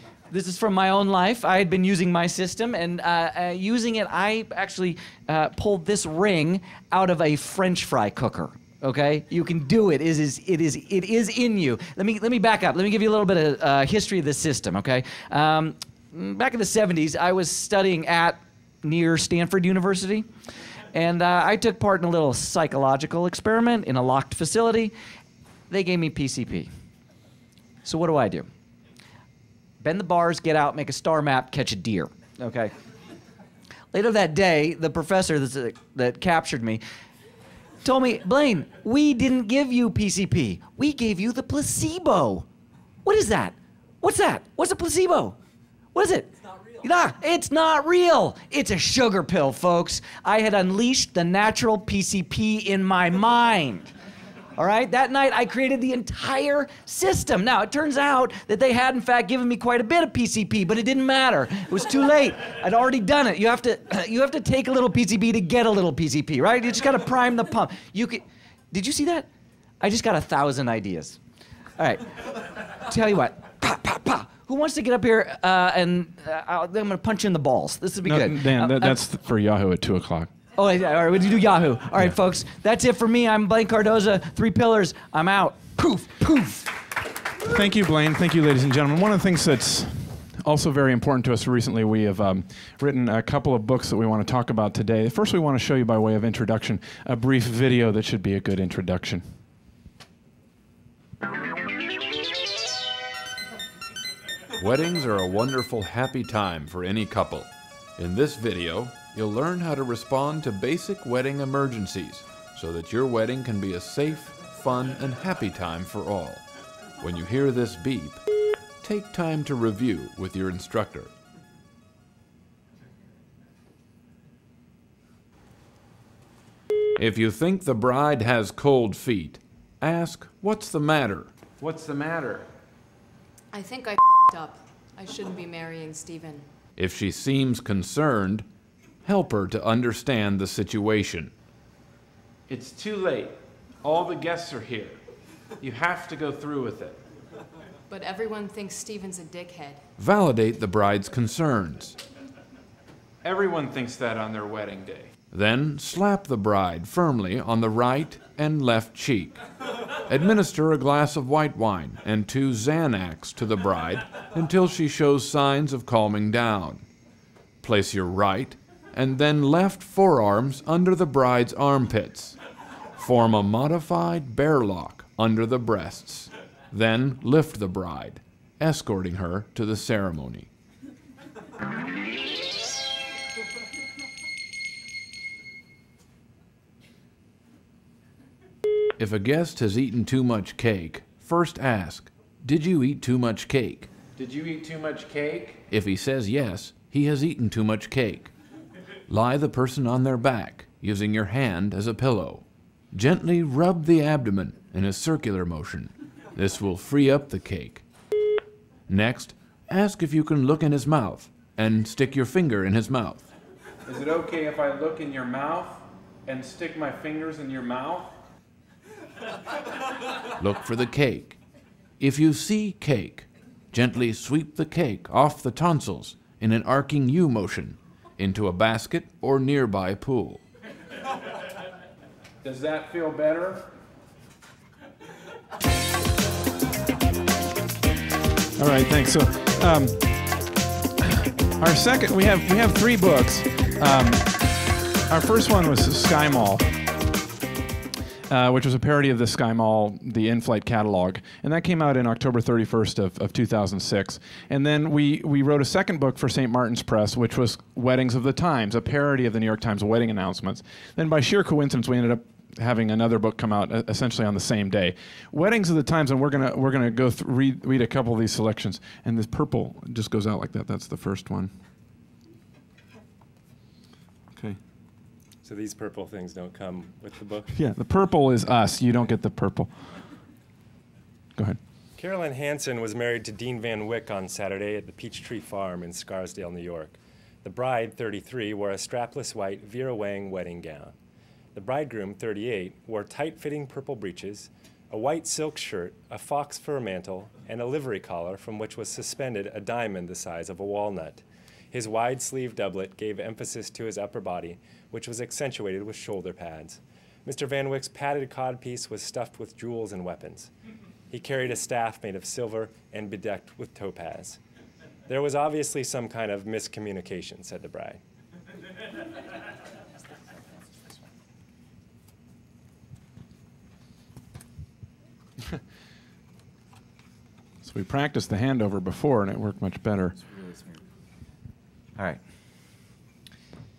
this is from my own life. I had been using my system, and uh, uh, using it, I actually uh, pulled this ring out of a French fry cooker. Okay, you can do it. It is it is it is in you. Let me let me back up. Let me give you a little bit of uh, history of this system. Okay, um, back in the '70s, I was studying at near Stanford University, and uh, I took part in a little psychological experiment in a locked facility. They gave me PCP. So what do I do? Bend the bars, get out, make a star map, catch a deer. Okay. Later that day, the professor that's, that captured me told me, Blaine, we didn't give you PCP. We gave you the placebo. What is that? What's that? What's a placebo? What is it? It's not real. Nah, it's not real. It's a sugar pill, folks. I had unleashed the natural PCP in my mind. All right, that night I created the entire system. Now, it turns out that they had, in fact, given me quite a bit of PCP, but it didn't matter. It was too late. I'd already done it. You have to, you have to take a little PCP to get a little PCP, right? You just got to prime the pump. You could, did you see that? I just got a thousand ideas. All right, tell you what, pa, pa, pa. Who wants to get up here uh, and uh, I'm going to punch you in the balls? This would be No, good. Dan, Uh, that, uh, that's th- for Yahoo at 2 o'clock. Oh, yeah, all right, we do Yahoo. All right, folks, that's it for me. I'm Blaine Cardoza, Three Pillars. I'm out. Poof, poof. Thank you, Blaine. Thank you, ladies and gentlemen. One of the things that's also very important to us recently, we have um, written a couple of books that we want to talk about today. First, we want to show you, by way of introduction, a brief video that should be a good introduction. Weddings are a wonderful, happy time for any couple. In this video, you'll learn how to respond to basic wedding emergencies so that your wedding can be a safe, fun, and happy time for all. When you hear this beep, take time to review with your instructor. If you think the bride has cold feet, ask, What's the matter? What's the matter? I think I up. I shouldn't be marrying Steven. If she seems concerned, help her to understand the situation. It's too late. All the guests are here. You have to go through with it. But everyone thinks Steven's a dickhead. Validate the bride's concerns. Everyone thinks that on their wedding day. Then slap the bride firmly on the right and left cheek. Administer a glass of white wine and two Xanax to the bride until she shows signs of calming down. Place your right and then left forearms under the bride's armpits. Form a modified bear lock under the breasts. Then lift the bride, escorting her to the ceremony. If a guest has eaten too much cake, first ask, Did you eat too much cake? Did you eat too much cake? If he says yes, he has eaten too much cake. Lie the person on their back, using your hand as a pillow. Gently rub the abdomen in a circular motion. This will free up the cake. Next, ask if you can look in his mouth and stick your finger in his mouth. Is it okay if I look in your mouth and stick my fingers in your mouth? Look for the cake. If you see cake, gently sweep the cake off the tonsils in an arcing U motion into a basket or nearby pool. Does that feel better? All right, thanks. So, um, our second, we have we have three books. Um, Our first one was Sky Mall. Uh, which was a parody of the Sky Mall, the in-flight catalog, and that came out in October 31st of, of 2006. And then we we wrote a second book for St. Martin's Press, which was Weddings of the Times, a parody of the New York Times wedding announcements. Then by sheer coincidence, we ended up having another book come out uh, essentially on the same day. Weddings of the Times, and we're gonna we're gonna go read read a couple of these selections. And this purple just goes out like that. That's the first one. So these purple things don't come with the book. Yeah, the purple is us. You don't get the purple. Go ahead. Carolyn Hanson was married to Dean Van Wyck on Saturday at the Peachtree Farm in Scarsdale, New York. The bride, 33, wore a strapless white Vera Wang wedding gown. The bridegroom, 38, wore tight fitting purple breeches, a white silk shirt, a fox fur mantle, and a livery collar from which was suspended a diamond the size of a walnut. His wide sleeved doublet gave emphasis to his upper body, which was accentuated with shoulder pads. Mr. Van Wyck's padded codpiece was stuffed with jewels and weapons. He carried a staff made of silver and bedecked with topaz. There was obviously some kind of miscommunication, said the bride. So we practiced the handover before, and it worked much better. All right.